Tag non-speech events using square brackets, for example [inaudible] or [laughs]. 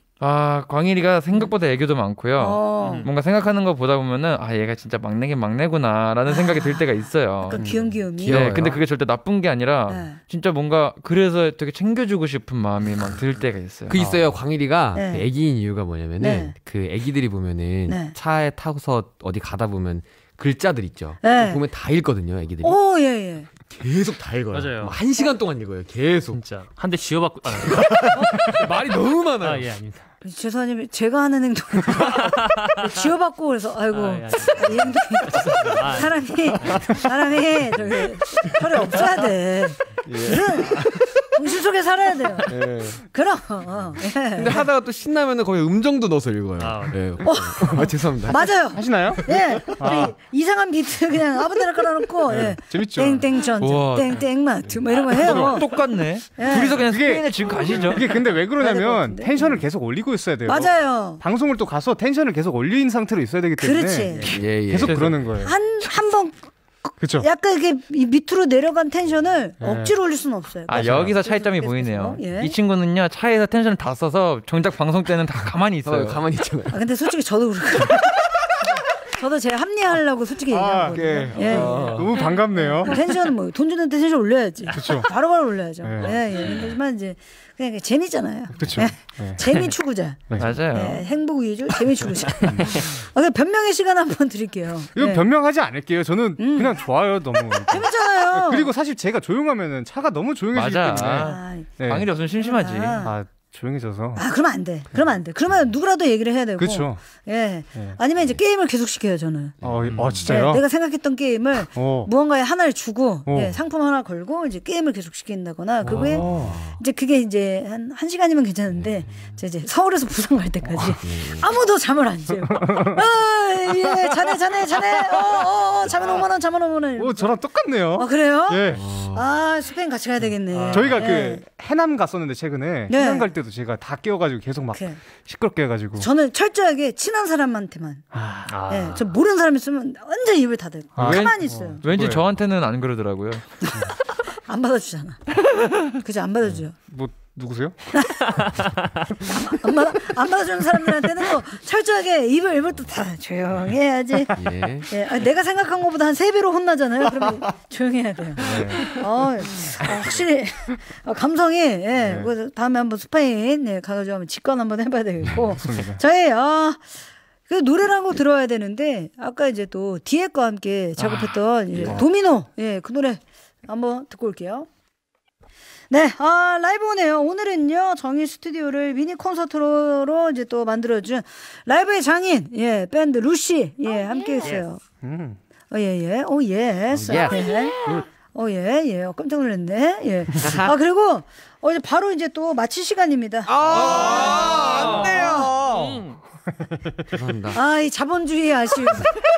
아 광일이가 생각보다 애교도 많고요. 어. 뭔가 생각하는 거 보다 보면은 아 얘가 진짜 막내긴 막내구나라는 생각이 들 때가 있어요. 약간 귀염귀염이. 귀여워요. 네, 근데 그게 절대 나쁜 게 아니라 네. 진짜 뭔가 그래서 되게 챙겨주고 싶은 마음이 막 들 때가 있어요. 그 있어요. 광일이가 네. 그 애기인 이유가 뭐냐면은 네. 그 애기들이 보면은 네. 차에 타고서 어디 가다 보면 글자들 있죠. 네. 보면 다 읽거든요, 애기들이. 오, 예, 예. 계속 다 읽어요. 맞아요. 뭐한 시간 동안 읽어요. 계속. 진짜 한 대 지어받고 아, [laughs] 말이 너무 많아요. 아, 예 아닙니다. 죄송하지만 제가 하는 행동 지어받고 [laughs] 그래서 아이고 아, 예, 이 행동이 아, 사람이 사람이 저기 털이 없어야 돼. 이런 정신 속에 살아야 돼요. 예. 그럼 어, 예. 근데 하다가 또 신나면은 거의 음정도 넣어서 읽어요. 아, 예. 아, 죄송합니다. 맞아요. 하시나요? 예, 우리 이상한 비트 그냥 아무데나 깔아놓고 예. 재밌죠? 땡땡 전 우와. 땡땡 마트 뭐 이런 거 해요. 똑같네. 예. 둘이서 그냥 그게- 스페인에 지금 가시죠. 이게 근데 왜 그러냐면? 텐션을 계속 올리고 있어야 돼요. 맞아요. 방송을 또 가서 텐션을 계속 올린 상태로 있어야 되기 때문에 그렇지. 예, 예. 계속 그러는 거예요. 한 한 번 그렇죠. 약간 이게 이 밑으로 내려간 텐션을 네. 억지로 올릴 수는 없어요. 아 여기서 차이점이 보이네요. 예. 이 친구는요 차에서 텐션을 다 써서 정작 방송 때는 다 가만히 있어요. 어, 가만히 있잖아요. 아 근데 솔직히 저도 그렇고 저도 제가 합리하려고 솔직히 아, 얘기하거든요. 예. 예. 너무 반갑네요. 텐션은 뭐돈 주는데 텐션 올려야지. 그렇죠. 바로바로 올려야죠. 네. 예, 예. 하지만 이제 그냥 그 재미잖아요. 그렇죠. 예. 네. 재미 추구자. 맞아요. 예, 행복 위주 재미 추구자. 아, 그냥 변명의 시간 한번 드릴게요. 이거 예. 변명하지 않을게요. 저는 음. 그냥 좋아요, 너무. [laughs] 재밌잖아요. 그리고 사실 제가 조용하면은 차가 너무 조용해지기 맞아. 때문에 아, 네. 광일이 없으면 심심하지. 아. 아 조용해져서 아, 그러면 안 돼. 그러면 안 돼. 그러면 누구라도 얘기를 해야 되고. 그렇죠. 예. 예. 아니면 이제 게임을 계속 시켜요, 저는. 어, 어 진짜요? 예, 내가 생각했던 게임을 어. 무언가에 하나를 주고 어. 예, 상품 하나 걸고 이제 게임을 계속 시킨다거나 그게 어. 이제 그게 이제 한, 한 시간이면 괜찮은데 저 이제 서울에서 부산 갈 때까지 아무도 잠을 안 재요. [laughs] 아, 예, 자네 자네 자네 어, 어, 어 잠은 5만 원 잠은 5만 원. 오 이러면서. 저랑 똑같네요. 아 그래요? 예. 아 스페인 같이 가야 되겠네. 저희가 예. 그 해남 갔었는데 최근에 네. 해남 갈 때도 제가 다 깨워가지고 계속 막 그래. 시끄럽게 해가지고. 저는 철저하게 친한 사람한테만. 아, 예, 저 모르는 사람 있으면 완전 입을 닫아요. 아. 가만히 있어요. 왠지 뭐예요? 저한테는 안 그러더라고요. [laughs] 안 받아주잖아. 그죠? 안 받아주죠. 뭐 누구세요? 안, 받아, 안 받아주는 사람들한테는 뭐 철저하게 입을 입을 또다 조용히 해야지. 예. 예, 아니, 내가 생각한 것보다 한 세 배로 혼나잖아요. 그러면 조용히 해야 돼요. 네. 어, 어, 확실히 어, 감성이 예, 그래서 다음에 한번 스페인 예, 가가지고 한번 직관 한번 해봐야 되겠고. 좋습니다. 저희 아. 그한곡 들어야 되는데 아까 이제 또 디에과 함께 작업했던 이제 도미노 예 그 노래 한번 듣고 올게요. 네, 아, 라이브네요. 오늘은요, 정일 스튜디오를 미니 콘서트로 이제 또 만들어준 라이브의 장인, 예, 밴드 루시, 예, 함께 했어요. 음. 어, 예, 예. 오. 예. 네. 어, 예, 예. 어, 깜짝 놀랐네. 예. 아, 그리고, 어, 이제 바로 이제 또 마칠 시간입니다. 아, 안 돼요. 죄송합니다. 아, 이 자본주의의 아쉬움.